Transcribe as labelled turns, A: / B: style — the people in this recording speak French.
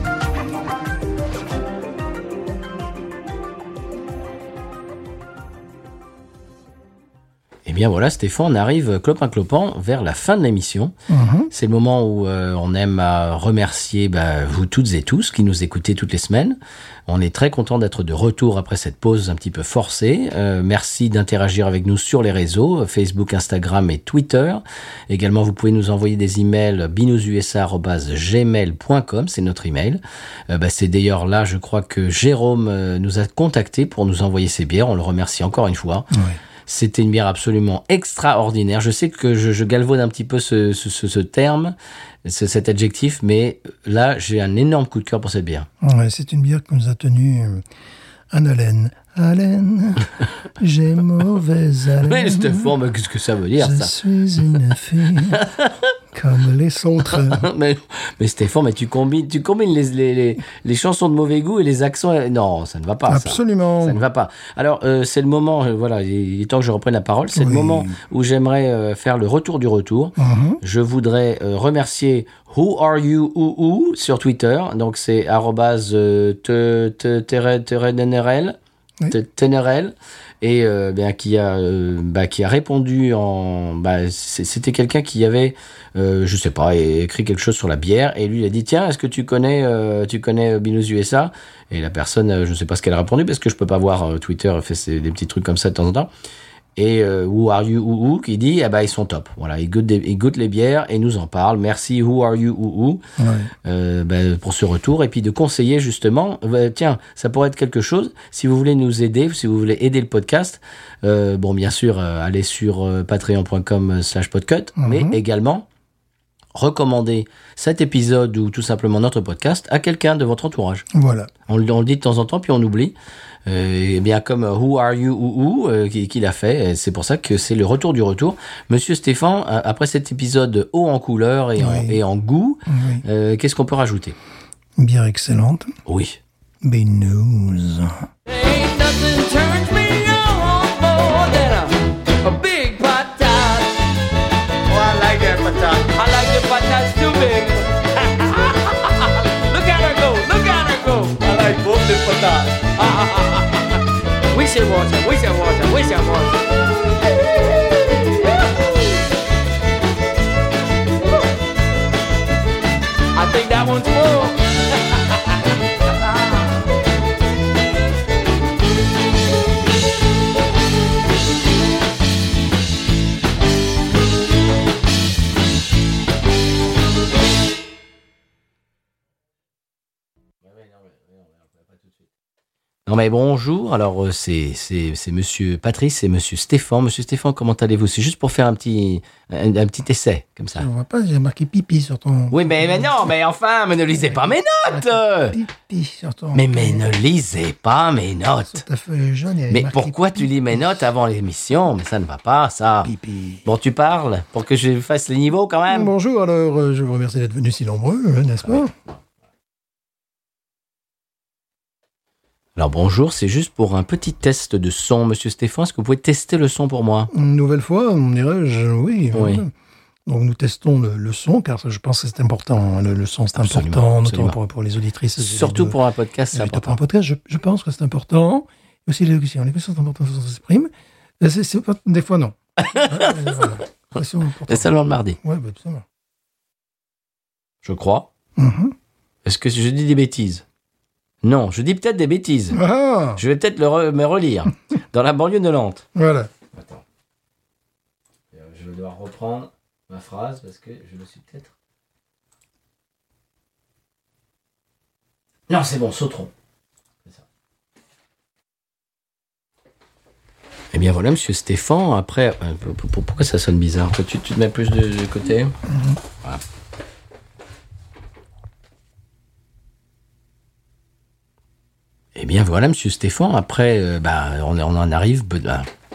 A: Eh bien voilà, Stéphane, on arrive euh, clopin clopin vers la fin de l'émission. C'est le moment où euh, on aime à remercier bah, vous toutes et tous qui nous écoutez toutes les semaines. On est très content d'être de retour après cette pause un petit peu forcée. Euh, merci d'interagir avec nous sur les réseaux, euh, Facebook, Instagram et Twitter. Également, vous pouvez nous envoyer des emails binoususa@gmail.com, c'est notre email. Euh, bah, c'est d'ailleurs là, je crois que Jérôme euh, nous a contacté pour nous envoyer ses bières. On le remercie encore une fois. C'était une bière absolument extraordinaire. Je sais que je, je galvaude un petit peu ce, ce- ce- ce terme, ce- cet adjectif, mais là, j'ai un énorme coup de cœur pour cette bière.
B: Ouais, c'est une bière qui nous a tenus euh, en haleine. Haleine, j'ai mauvaise haleine.
A: Mais cette forme, qu'est-ce que ça veut dire,
B: Mm-hmm. je
A: ça
B: suis une fille comme les autres.
A: mais, mais Stéphane, mais tu combines, tu combines les, les, les, les chansons de mauvais goût et les accents. euh, Non, ça ne va
B: Ah,
A: pas. ça.
B: Absolument.
A: Ça ne va pas. Alors, euh, c'est le moment, euh, voilà, il est temps que je reprenne la parole. C'est le
B: Oui. Mhm.
A: moment où j'aimerais euh, faire le retour du retour. Je voudrais euh, remercier Who Are You Who Who sur Twitter. Donc, c'est arrobase euh, te- te- tere- tere- nenerel.
B: Oui.
A: Te- Tenerel et euh, bien, qui a euh, bah, qui a répondu en bah, c'est- c'était quelqu'un qui avait euh, je sais pas é- écrit quelque chose sur la bière et lui il a dit tiens est-ce que tu connais euh, tu connais Binous USA et la personne euh, je sais pas ce qu'elle a répondu parce que je peux pas voir euh, Twitter fait ses- des petits trucs comme ça de temps en temps et euh, Who Are You Who Who qui dit ah bah ils sont top voilà ils goûtent des- ils goûtent les bières et nous en parlent merci Who Are You Who Who
B: Ouais.
A: euh, ben, pour ce retour et puis de conseiller justement euh, tiens ça pourrait être quelque chose si vous voulez nous aider si vous voulez aider le podcast euh, bon bien sûr euh, allez sur euh, patreon.com slash podcut mais également recommander cet épisode ou tout simplement notre podcast à quelqu'un de votre entourage
B: Voilà.
A: on, le- on le dit de temps en temps, puis on oublie. Euh, et bien, comme euh, Who Are You Who Who euh, qui, qui l'a fait, et c'est pour ça que c'est le retour du retour. Monsieur Stéphane, a- après cet épisode haut en couleur et, en,
B: Oui.
A: et en goût,
B: Oui.
A: euh, qu'est-ce qu'on peut rajouter
B: Bière excellente.
A: Oui.
B: Binouze.
C: Ain't nothing turns me on more than a, a big patat. Oh, I like that patat. I like the patats too big. look at her go, look at her go. I like both the patats. we should watch her, we should watch her, we should watch her. I think that one's full.
A: Non mais bonjour, alors euh, c'est c'est c'est Monsieur Patrice et Monsieur Stéphane. Monsieur Stéphane, comment allez-vous C'est juste pour faire un petit un, un petit essai comme ça.
B: Je vois pas, j'ai marqué pipi sur ton.
A: Oui mais, mais non, mais enfin, mais ne lisez pas mes notes. euh.
B: Pipi sur ton.
A: Mais mais ne lisez pas mes
B: Sur
A: notes.
B: ta feuille jaune, il y avait
A: Mais
B: marqué
A: pourquoi tu lis mes notes hein? avant l'émission Mais ça ne va pas, ça.
B: Pipi.
A: Bon, tu parles pour que je fasse les niveaux quand même.
B: Bonjour, alors euh, je vous remercie d'être venus si nombreux, euh, n'est-ce pas
A: Alors bonjour, c'est juste pour un petit test de son, Monsieur Stéphane. Est-ce que vous pouvez tester le son pour moi
B: Une nouvelle fois, on dirait, je...
A: Oui.
B: oui. voilà. Donc nous testons le, le son, car je pense que c'est important. hein, Le, le son, c'est
A: Absolument,
B: important, notamment
A: absolument.
B: pour, pour les auditrices. et les-
A: Surtout pour un podcast,
B: les
A: c'est
B: auditeurs pour un
A: important.
B: podcast. Je, je pense que c'est important. Et aussi l'élocution. L'élocution, c'est important, ça s'exprime. Euh, c'est- c'est pas- Des fois, non. Hein, euh, voilà. L'élocution, c'est important.
A: C'est seulement le mardi,
B: Ouais, bah, absolument.
A: je crois.
B: Mhm.
A: Est-ce que je dis des bêtises Non, je dis peut-être des bêtises.
B: Ah,
A: Je vais peut-être le re- me relire. Dans la banlieue de Nantes.
B: voilà.
A: euh, Je vais devoir reprendre ma phrase parce que je me suis peut-être. Non, c'est bon, Sautron. Eh bien voilà, monsieur Stéphane. Après, euh, pour- pour- pour- pourquoi ça sonne bizarre Toi, tu, tu te mets plus de, de côté Voilà. Eh bien voilà, monsieur Stéphane. Après, euh, bah, on, on en arrive. bah,